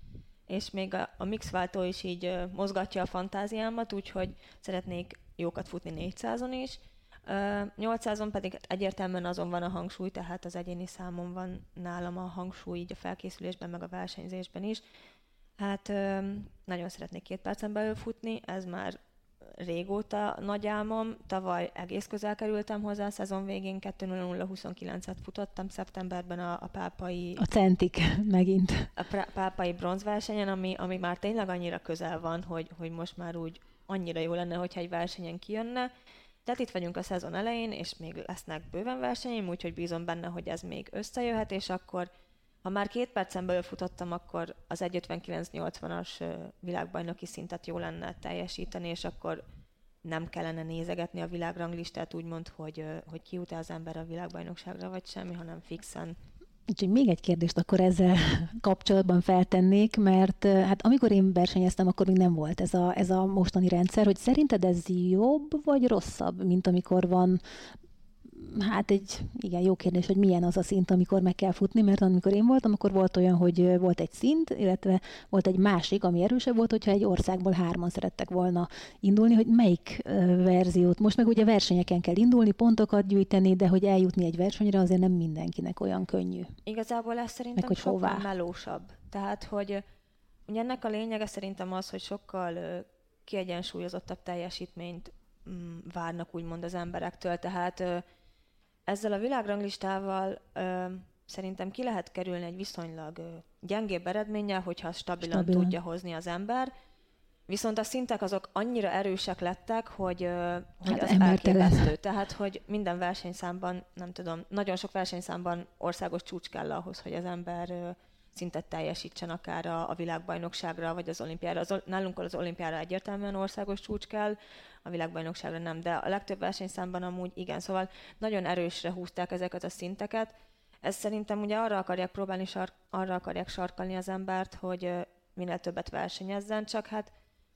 és még a, a mix váltó is így mozgatja a fantáziámat, úgyhogy szeretnék jókat futni 400-on is. Uh, 800-on pedig egyértelműen azon van a hangsúly, tehát az egyéni számon van nálam a hangsúly így a felkészülésben, meg a versenyzésben is. Hát nagyon szeretnék két percen belül futni, ez már régóta nagy álmom. Tavaly egész közel kerültem hozzá, a szezon végén 2.00.29-et futottam szeptemberben a, a pápai... A centik megint. A pápai bronzversenyen, ami, ami már tényleg annyira közel van, hogy, hogy most már úgy annyira jó lenne, hogyha egy versenyen kijönne. Tehát itt vagyunk a szezon elején, és még lesznek bőven versenyeim, úgyhogy bízom benne, hogy ez még összejöhet, és akkor ha már két percen belül futottam, akkor az 1.59.80-as világbajnoki szintet jó lenne teljesíteni, és akkor nem kellene nézegetni a világranglistát úgymond, hogy, hogy ki az ember a világbajnokságra, vagy semmi, hanem fixen Úgyhogy még egy kérdést akkor ezzel kapcsolatban feltennék, mert hát amikor én versenyeztem, akkor még nem volt ez a, ez a mostani rendszer, hogy szerinted ez jobb vagy rosszabb, mint amikor van Hát egy, igen, jó kérdés, hogy milyen az a szint, amikor meg kell futni, mert amikor én voltam, akkor volt olyan, hogy volt egy szint, illetve volt egy másik, ami erősebb volt, hogyha egy országból hárman szerettek volna indulni, hogy melyik verziót. Most meg ugye versenyeken kell indulni, pontokat gyűjteni, de hogy eljutni egy versenyre azért nem mindenkinek olyan könnyű. Igazából ez szerintem meg, hogy sokkal hová. melósabb. Tehát, hogy ugye ennek a lényege szerintem az, hogy sokkal kiegyensúlyozottabb teljesítményt mm, várnak úgymond az emberektől, tehát ezzel a világranglistával ö, szerintem ki lehet kerülni egy viszonylag ö, gyengébb eredménnyel, hogyha stabilan, stabilan tudja hozni az ember. Viszont a szintek azok annyira erősek lettek, hogy, ö, hogy hát az elképesztő. Tehát, hogy minden versenyszámban, nem tudom, nagyon sok versenyszámban országos csúcs kell ahhoz, hogy az ember ö, szintet teljesítsen akár a, a világbajnokságra, vagy az olimpiára. Az, nálunk az olimpiára egyértelműen országos csúcs kell, a világbajnokságra nem, de a legtöbb versenyszámban amúgy igen, szóval nagyon erősre húzták ezeket a szinteket. Ez szerintem ugye arra akarják próbálni, sar- arra akarják sarkalni az embert, hogy minél többet versenyezzen, csak hát